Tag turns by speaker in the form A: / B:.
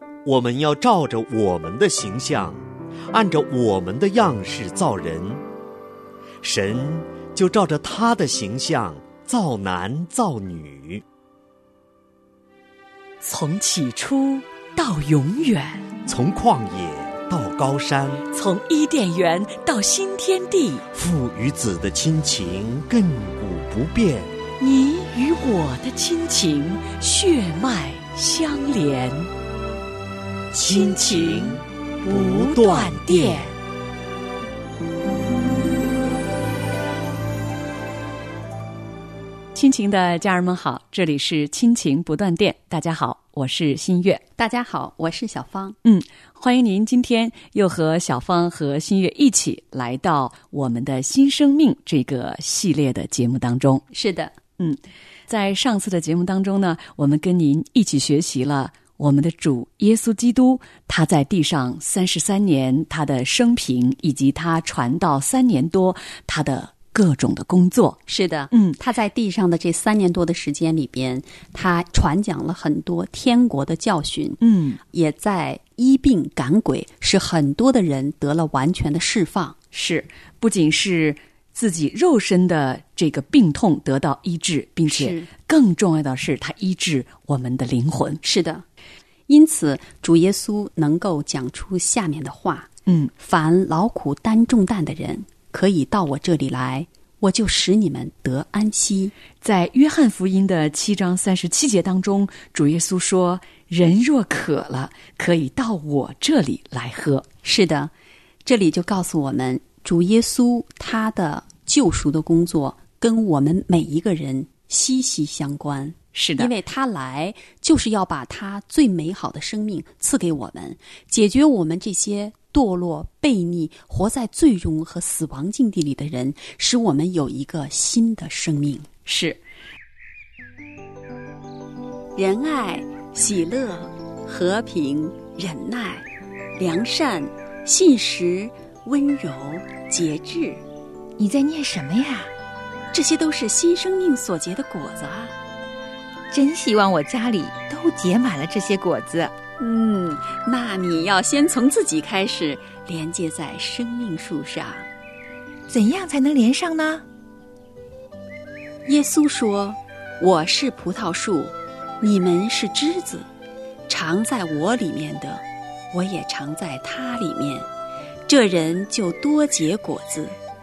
A: 我们要照着我们的形象，按照我们的样式造人。”神就照着他的形象造男造女。
B: 从起初到永远，
A: 从旷野到高山，
B: 从伊甸园到新天地，
A: 父与子的亲情亘古不变。
B: 你与我的亲情血脉相连，亲情不断电。亲情的家人们好，这里是亲情不断电，大家好，我是新月。
C: 大家好，我是小芳。
B: 嗯，欢迎您今天又和小芳和新月一起来到我们的新生命这个系列的节目当中。
C: 是的，
B: 嗯，在上次的节目当中呢，我们跟您一起学习了我们的主耶稣基督，他在地上三十三年他的生平，以及他传道三年多他的各种的工作。
C: 是的，
B: 嗯
C: 他在地上的这三年多的时间里边，他传讲了很多天国的教训，
B: 嗯，
C: 也在医病赶鬼，使很多的人得了完全的释放。
B: 是，不仅是自己肉身的这个病痛得到医治，并且
C: 是
B: 更重要的是，他医治我们的灵魂。
C: 是的，因此主耶稣能够讲出下面的话：
B: 嗯，
C: 凡劳苦担重担的人，可以到我这里来，我就使你们得安息。
B: 在约翰福音的七章三十七节当中，主耶稣说：“人若渴了，可以到我这里来喝。
C: 是的，这里就告诉我们，主耶稣他的救赎的工作跟我们每一个人息息相关，”
B: 是的，
C: 因为他来就是要把他最美好的生命赐给我们，解决我们这些堕落、悖逆、活在罪中和死亡境地里的人，使我们有一个新的生命。
B: 是
C: 仁爱、喜乐、和平、忍耐、良善、信实、温柔、节制，
D: 你在念什么呀？
C: 这些都是新生命所结的果子啊。
D: 真希望我家里都结满了这些果子。
C: 嗯，那你要先从自己开始，连接在生命树上。
D: 怎样才能连上呢？
C: 耶稣说：“我是葡萄树，你们是枝子，常在我里面的，我也常在他里面。这人就多结果子，